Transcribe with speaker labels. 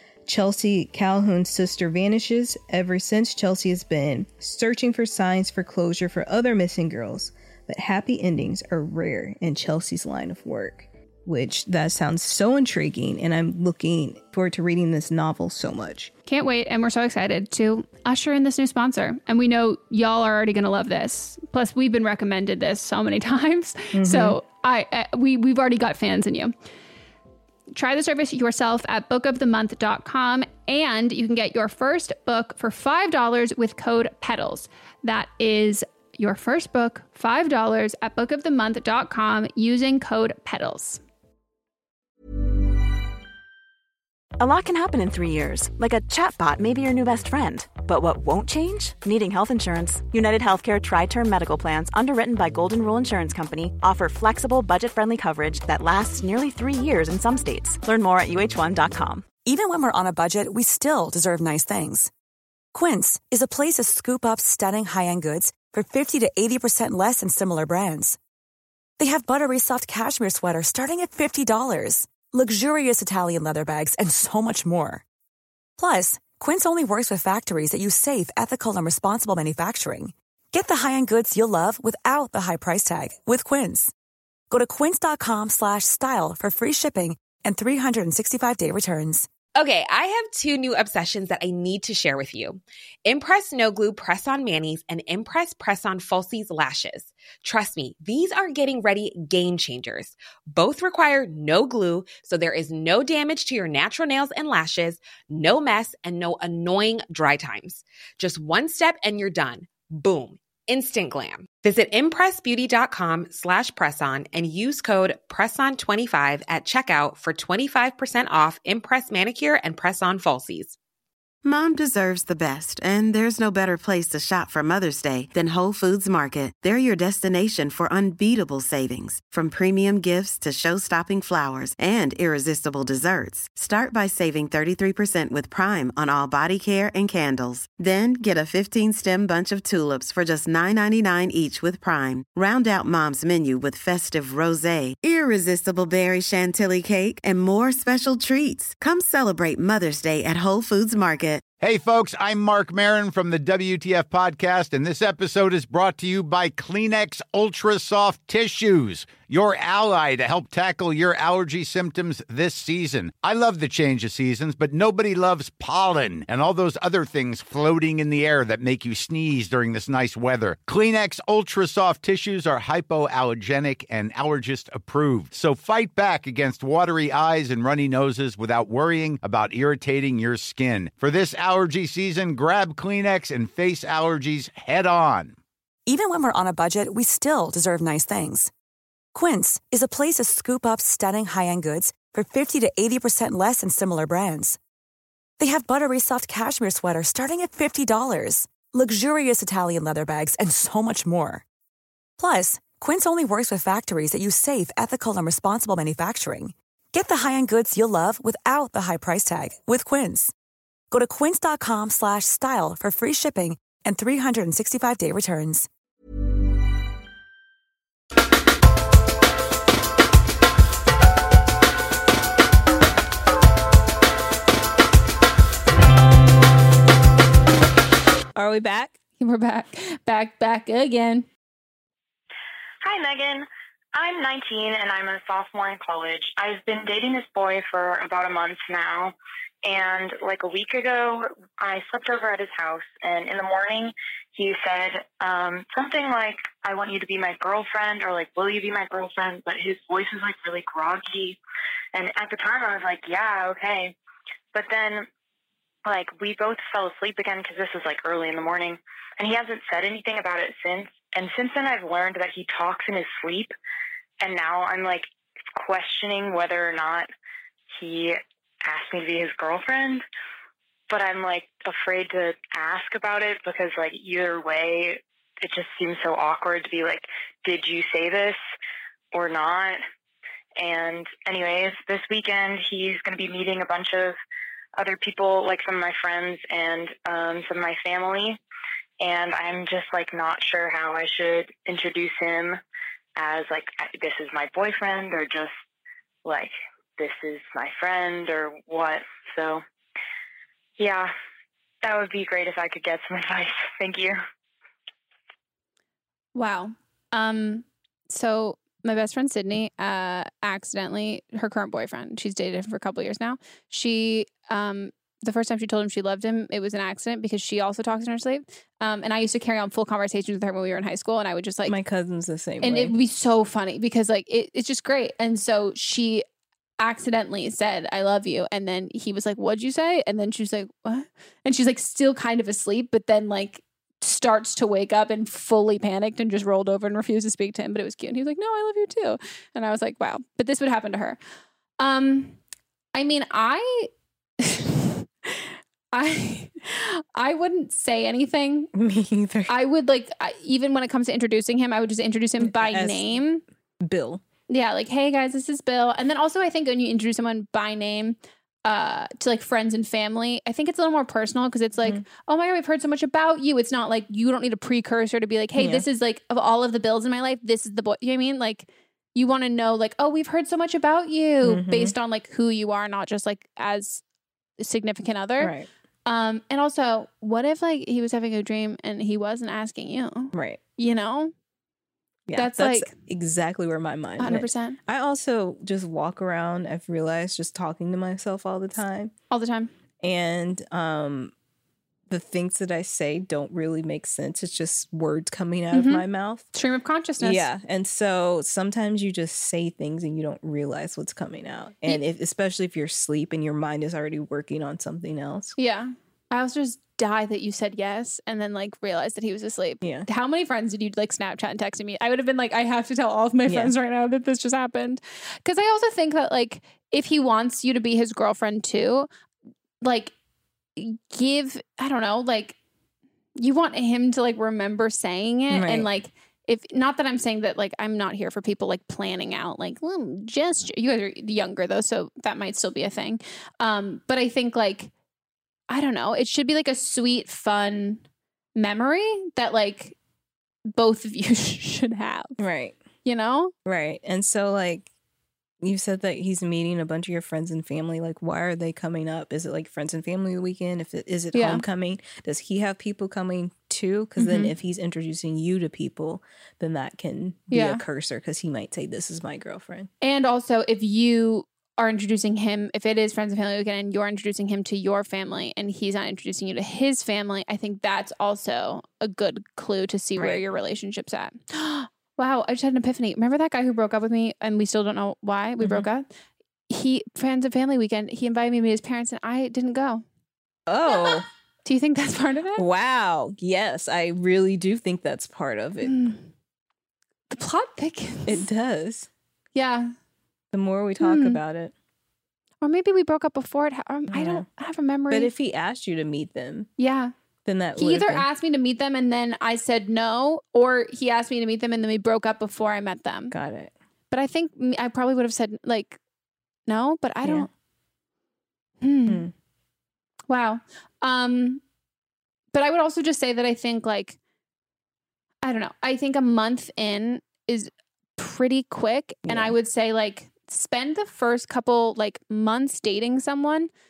Speaker 1: Chelsea Calhoun's sister vanishes. Ever since, Chelsea has been searching for signs for closure for other missing girls, but happy endings are rare in Chelsea's line of work which that sounds so intriguing and I'm looking forward to reading this novel so much.
Speaker 2: Can't wait and we're so excited to usher in this new sponsor. And we know y'all are already going to love this. Plus we've been recommended this so many times. Mm-hmm. So I, I we we've already got fans in you. Try the service yourself at bookofthemonth.com and you can get your first book for $5 with code PETALS. That is your first book, $5 at bookofthemonth.com using code PETALS.
Speaker 3: A lot can happen in three years, like a chatbot may be your new best friend. But what won't change? Needing health insurance. United Healthcare Tri Term Medical Plans, underwritten by Golden Rule Insurance Company, offer flexible, budget friendly coverage that lasts nearly three years in some states. Learn more at uhone.com.
Speaker 4: Even when we're on a budget, we still deserve nice things. Quince is a place to scoop up stunning high end goods for 50 to 80% less than similar brands. They have buttery soft cashmere sweaters starting at $50 luxurious Italian leather bags, and so much more. Plus, Quince only works with factories that use safe, ethical, and responsible manufacturing. Get the high-end goods you'll love without the high price tag with Quince. Go to quince.com/style for free shipping and 365-day returns.
Speaker 5: Okay, I have two new obsessions that I need to share with you. Impress No Glue Press On Manis and Impress Press On Falsies Lashes. Trust me, these are getting ready game changers. Both require no glue, so there is no damage to your natural nails and lashes, no mess, and no annoying dry times. Just one step and you're done. Boom instant glam. Visit impressbeauty.com slash presson and use code PRESSON25 at checkout for 25% off Impress Manicure and Press-On Falsies.
Speaker 6: Mom deserves the best, and there's no better place to shop for Mother's Day than Whole Foods Market. They're your destination for unbeatable savings, from premium gifts to show-stopping flowers and irresistible desserts. Start by saving 33% with Prime on all body care and candles. Then get a 15-stem bunch of tulips for just $9.99 each with Prime. Round out Mom's menu with festive rosé, irresistible berry chantilly cake, and more special treats. Come celebrate Mother's Day at Whole Foods Market.
Speaker 7: Hey, folks, I'm Marc Maron from the WTF Podcast, and this episode is brought to you by Kleenex Ultra Soft Tissues your ally to help tackle your allergy symptoms this season. I love the change of seasons, but nobody loves pollen and all those other things floating in the air that make you sneeze during this nice weather. Kleenex Ultra Soft tissues are hypoallergenic and allergist approved. So fight back against watery eyes and runny noses without worrying about irritating your skin. For this allergy season, grab Kleenex and face allergies head on.
Speaker 4: Even when we're on a budget, we still deserve nice things. Quince is a place to scoop up stunning high-end goods for 50 to 80% less than similar brands. They have buttery soft cashmere sweaters starting at $50, luxurious Italian leather bags, and so much more. Plus, Quince only works with factories that use safe, ethical, and responsible manufacturing. Get the high-end goods you'll love without the high price tag with Quince. Go to quince.com slash style for free shipping and 365-day returns.
Speaker 1: Are we back?
Speaker 2: We're back. Back, back again.
Speaker 8: Hi, Megan. I'm 19 and I'm a sophomore in college. I've been dating this boy for about a month now. And like a week ago, I slept over at his house. And in the morning, he said um, something like, I want you to be my girlfriend, or like, will you be my girlfriend? But his voice was like really groggy. And at the time, I was like, yeah, okay. But then, like, we both fell asleep again because this was like early in the morning. And he hasn't said anything about it since. And since then, I've learned that he talks in his sleep. And now I'm like questioning whether or not he asked me to be his girlfriend. But I'm like afraid to ask about it because, like, either way, it just seems so awkward to be like, did you say this or not? And, anyways, this weekend he's going to be meeting a bunch of other people, like some of my friends and um, some of my family and I'm just like not sure how I should introduce him as like this is my boyfriend or just like this is my friend or what. So yeah, that would be great if I could get some advice. Thank you.
Speaker 2: Wow. Um so my best friend Sydney uh accidentally her current boyfriend, she's dated him for a couple years now. She um the first time she told him she loved him, it was an accident because she also talks in her sleep. Um, and I used to carry on full conversations with her when we were in high school, and I would just like
Speaker 1: my cousin's the same.
Speaker 2: and
Speaker 1: way.
Speaker 2: it would be so funny because like it, it's just great. And so she accidentally said "I love you," and then he was like, "What'd you say?" And then she was like, "What?" And she's like still kind of asleep, but then like starts to wake up and fully panicked and just rolled over and refused to speak to him. But it was cute. And he was like, "No, I love you too." And I was like, "Wow!" But this would happen to her. Um, I mean, I. I I wouldn't say anything.
Speaker 1: Me either.
Speaker 2: I would like I, even when it comes to introducing him, I would just introduce him by
Speaker 1: As
Speaker 2: name.
Speaker 1: Bill.
Speaker 2: Yeah, like hey guys, this is Bill. And then also I think when you introduce someone by name uh to like friends and family, I think it's a little more personal because it's like,
Speaker 1: Mm-hmm.
Speaker 2: "Oh my god, we've heard so much about you." It's not like you don't need a precursor to be like, "Hey,
Speaker 1: Yeah.
Speaker 2: this is like of all of the Bills in my life, this is the boy." You know what I mean? Like you want to know like, "Oh, we've heard so much about you"
Speaker 1: Mhm.
Speaker 2: based on like who you are, not just like as a significant other.
Speaker 1: Right.
Speaker 2: Um, and also, what if like he was having a dream and he wasn't asking you?
Speaker 1: Right.
Speaker 2: You know,
Speaker 1: Yeah,
Speaker 2: That's like-
Speaker 1: exactly where my mind.
Speaker 2: hundred percent
Speaker 1: I also just walk around. I've realized just talking to myself all the time,
Speaker 2: all the time.
Speaker 1: and um, the things that I say don't really make sense. It's just words coming out
Speaker 2: Mhm.
Speaker 1: of my mouth.
Speaker 2: Stream of consciousness.
Speaker 1: Yeah, and so sometimes you just say things and you don't realize what's coming out, and if especially if you're asleep and your mind is already working on something else.
Speaker 2: Yeah. I also just die that you said yes and then like realized that he was asleep.
Speaker 1: Yeah.
Speaker 2: How many friends did you like Snapchat and texting me? I would have been like, I have to tell all of my
Speaker 1: Yeah.
Speaker 2: friends right now that this just happened. Cause I also think that like if he wants you to be his girlfriend too, like give, I don't know, like you want him to like remember saying it
Speaker 1: Right.
Speaker 2: and like if not that I'm saying that like I'm not here for people like planning out like well, just you guys are younger though so that might still be a thing um but I think like I don't know it should be like a sweet fun memory that like both of you should have
Speaker 1: Right.
Speaker 2: you know
Speaker 1: Right. And so like you said that he's meeting a bunch of your friends and family. Like why are they coming up? Is it like friends and family weekend? If it is it
Speaker 2: Yeah.
Speaker 1: homecoming? Does he have people coming too. Because then
Speaker 2: Mhm.
Speaker 1: if he's introducing you to people, then that can be
Speaker 2: Yeah.
Speaker 1: a cursor because he might say, This is my girlfriend.
Speaker 2: And also, if you are introducing him, if it is friends and family weekend, and you're introducing him to your family, and he's not introducing you to his family, I think that's also a good clue to see where your relationship's at. wow, I just had an epiphany. Remember that guy who broke up with me, and we still don't know why we mm-hmm. broke up. He friends and family weekend. He invited me to meet his parents, and I didn't go.
Speaker 1: Oh.
Speaker 2: Do you think that's part of it?
Speaker 1: Wow. Yes, I really do think that's part of it. Mm.
Speaker 2: The plot thickens.
Speaker 1: It does.
Speaker 2: Yeah.
Speaker 1: The more we talk
Speaker 2: Hmm.
Speaker 1: about it.
Speaker 2: Or maybe we broke up before it. ha- um, I don't have a memory.
Speaker 1: But if he asked you to meet them,
Speaker 2: yeah.
Speaker 1: then that
Speaker 2: He either
Speaker 1: been-
Speaker 2: asked me to meet them and then I said no, or he asked me to meet them and then we broke up before I met them.
Speaker 1: Got it.
Speaker 2: But I think I probably would have said like no, but I
Speaker 1: Yeah.
Speaker 2: don't. Hmm. Wow. Um, but I would also just say that I think like I don't know. I think a month in is pretty quick, and I would say like spend the first couple like months dating someone